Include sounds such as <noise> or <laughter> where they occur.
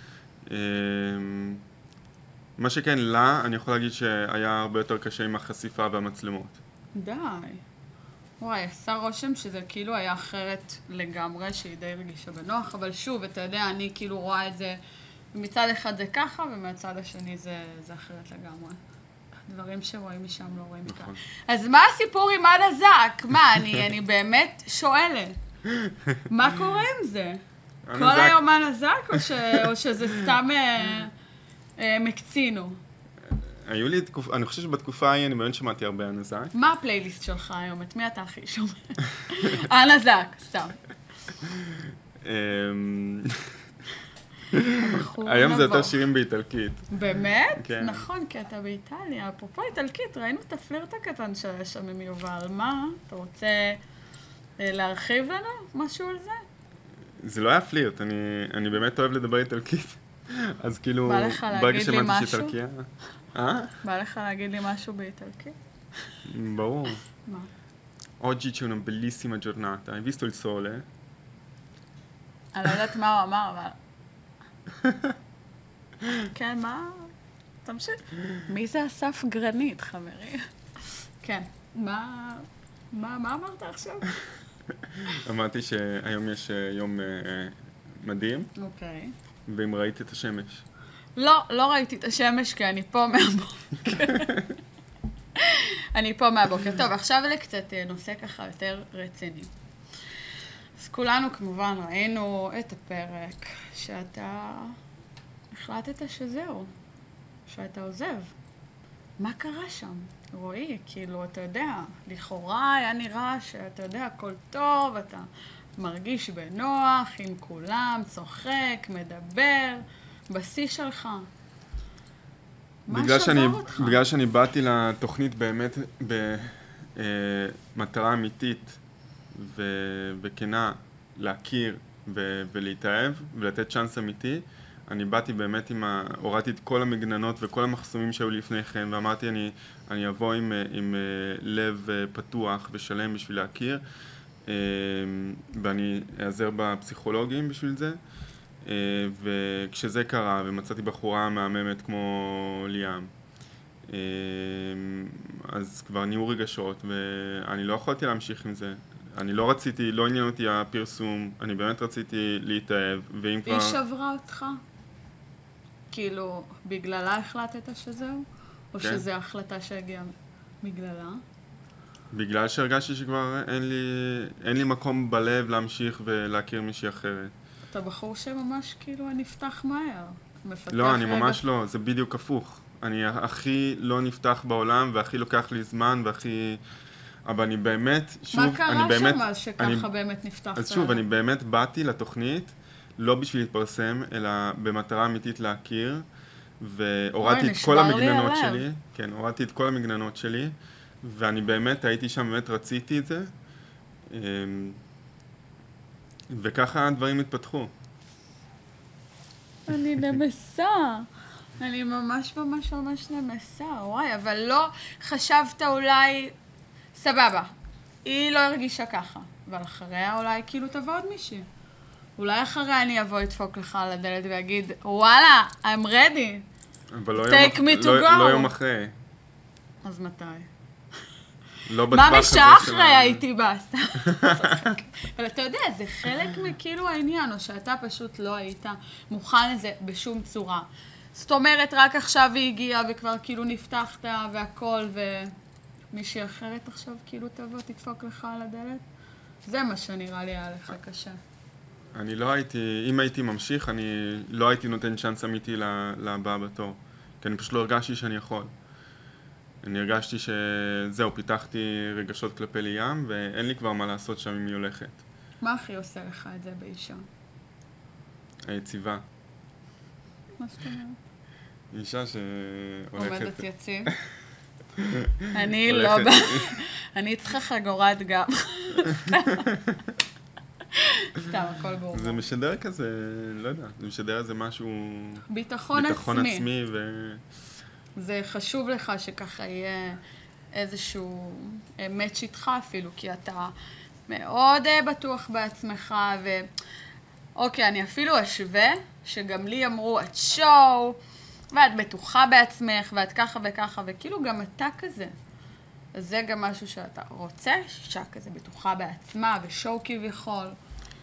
אמ, מה שכן, לה, אני יכול להגיד שהיה הרבה יותר קשה עם החשיפה והמצלמות. די. וואי, עשה רושם שזה כאילו היה אחרת לגמרי, שהיא די הרגישה בנוח, אבל שוב, אתה יודע, אני כאילו רואה את זה, מצד אחד זה ככה, ומהצד השני זה, זה אחרת לגמרי. דברים שרואים משם לא רואים מכאן. נכון. אז מה הסיפור עם עד הזק? מה, אני, אני באמת שואלת. מה קורה עם זה? כל הנזק- היום על הזק, או, ש, או שזה סתם אה, אה, מקצינו? היו לי תקופ... אני חושב שבתקופה ההיא אני באמת שמעתי הרבה על נזק. מה הפלייליסט שלך היום? את מי אתה הכי <laughs> שומע? אנה זק, סתם. אמ, בחור <laughs> היום זה יותר נבוך. שירים באיטלקית. באמת? כן. נכון, כי אתה באיטליה. אפרופו איטלקית, ראינו את הפלירט הקטן שהיה שם עם יובל. מה? אתה רוצה אה, להרחיב לנו משהו על זה? זה לא היה פלירט, אני, אני באמת אוהב לדבר איטלקית. <laughs> אז כאילו, בא לך ברגע להגיד לי שהבנתי משהו? שאיטלקיה... אה? בא לך להגיד לי משהו באיטלקית? ברור. מה? Oggi c'è una bellissima giornata, hai visto il sole? אני לא יודעת מה הוא אמר, אבל... <laughs> כן, מה? תמשיך. מי זה אסף גרנית, חברים? כן. מה... מה, מה אמרת עכשיו? אמרתי שהיום יש אה, יום אה, אה, מדהים, אוקיי. ואם ראית את השמש. לא, לא ראיתי את השמש כי אני פה מהבוקר. אני פה מהבוקר. טוב, עכשיו לקצת אה, נושא ככה יותר רציני. אז כולנו כמובן ראינו את הפרק שאתה החלטת שזהו, שאתה עוזב. מה קרה שם? רועי, כאילו, אתה יודע, לכאורה היה נראה שאתה יודע, הכל טוב, אתה מרגיש בנוח עם כולם, צוחק, מדבר, בשיא שלך. מה בגלל שאני, שבר אותך? בגלל שאני באתי לתוכנית באמת במטרה אמיתית ו, וכנה להכיר ו, ולהתאהב ולתת צ'אנס אמיתי, אני באתי באמת עם ה... הורדתי את כל המגננות וכל המחסומים שהיו לפני כן ואמרתי אני, אני אבוא עם, אה, עם אה, לב אה, פתוח ושלם בשביל להכיר אה, ואני איעזר בפסיכולוגים בשביל זה. אה, וכשזה קרה ומצאתי בחורה מהממת כמו ליאם, אה, אז כבר נהיו רגשות ואני לא יכולתי להמשיך עם זה. אני לא רציתי, לא עניין אותי הפרסום, אני באמת רציתי להתאהב, ואם כבר... היא שברה אותך? כאילו, בגללה החלטת שזהו? או כן. שזו החלטה שהגיעה בגללה? בגלל שהרגשתי שכבר אין לי, אין לי מקום בלב להמשיך ולהכיר מישהי אחרת. אתה בחור שממש כאילו נפתח מהר. מפתח לא, אני רגע- ממש לא, זה בדיוק הפוך. אני הכי לא נפתח בעולם, והכי לוקח לי זמן, והכי... אבל אני באמת, שוב, מה קרה אני באמת... שם אז שככה אני- באמת נפתחת? אז שוב, אני באמת באתי לתוכנית, לא בשביל להתפרסם, אלא במטרה אמיתית להכיר, אוי, והורדתי את נשבר כל לי המגננות הלב. שלי, כן, הורדתי את כל המגננות שלי, ואני באמת הייתי שם, באמת רציתי את זה, אמ, וככה הדברים התפתחו. אני נמסה. אני ממש ממש ממש נמסה, וואי, אבל לא חשבת אולי... סבבה, היא לא הרגישה ככה. אבל אחריה אולי כאילו תבוא עוד מישהי. אולי אחריה אני אבוא לדפוק לך על הדלת ואגיד, וואלה, I'm ready. אבל לא Take יום, אח- me to לא, go. לא יום אחרי. אז מתי? לא בטווח מה הזה משעה של אחרי ה- הייתי בא? סתם. <laughs> אבל אתה יודע, זה חלק מכאילו העניין, או שאתה פשוט לא היית מוכן לזה בשום צורה. זאת אומרת, רק עכשיו היא הגיעה וכבר כאילו נפתחת והכל, ומישהי אחרת עכשיו כאילו תבוא, תדפוק לך על הדלת? זה מה שנראה לי היה לך קשה. אני לא הייתי, אם הייתי ממשיך, אני לא הייתי נותן צ'אנס אמיתי ל- לבא בתור. כי אני פשוט לא הרגשתי שאני יכול. אני הרגשתי שזהו, פיתחתי רגשות כלפי ליאם, ואין לי כבר מה לעשות שם אם היא הולכת. מה הכי עושה לך את זה באישה? היציבה. מה זאת אומרת? אישה שהולכת... עומדת <laughs> יציב. אני לא... הולכת. ב- <laughs> אני צריכה חגורת גב. <laughs> סתם, הכל ברור. זה משדר כזה, לא יודע, זה משדר איזה משהו... ביטחון ביטחון עצמי. עצמי ו... זה חשוב לך שככה יהיה איזשהו אה, מאץ' איתך אפילו, כי אתה מאוד אה, בטוח בעצמך, ו... אוקיי, אני אפילו אשווה, שגם לי אמרו, את שואו, ואת בטוחה בעצמך, ואת ככה וככה, וכאילו גם אתה כזה. אז זה גם משהו שאתה רוצה, שאישה כזה בטוחה בעצמה, ושואו כביכול.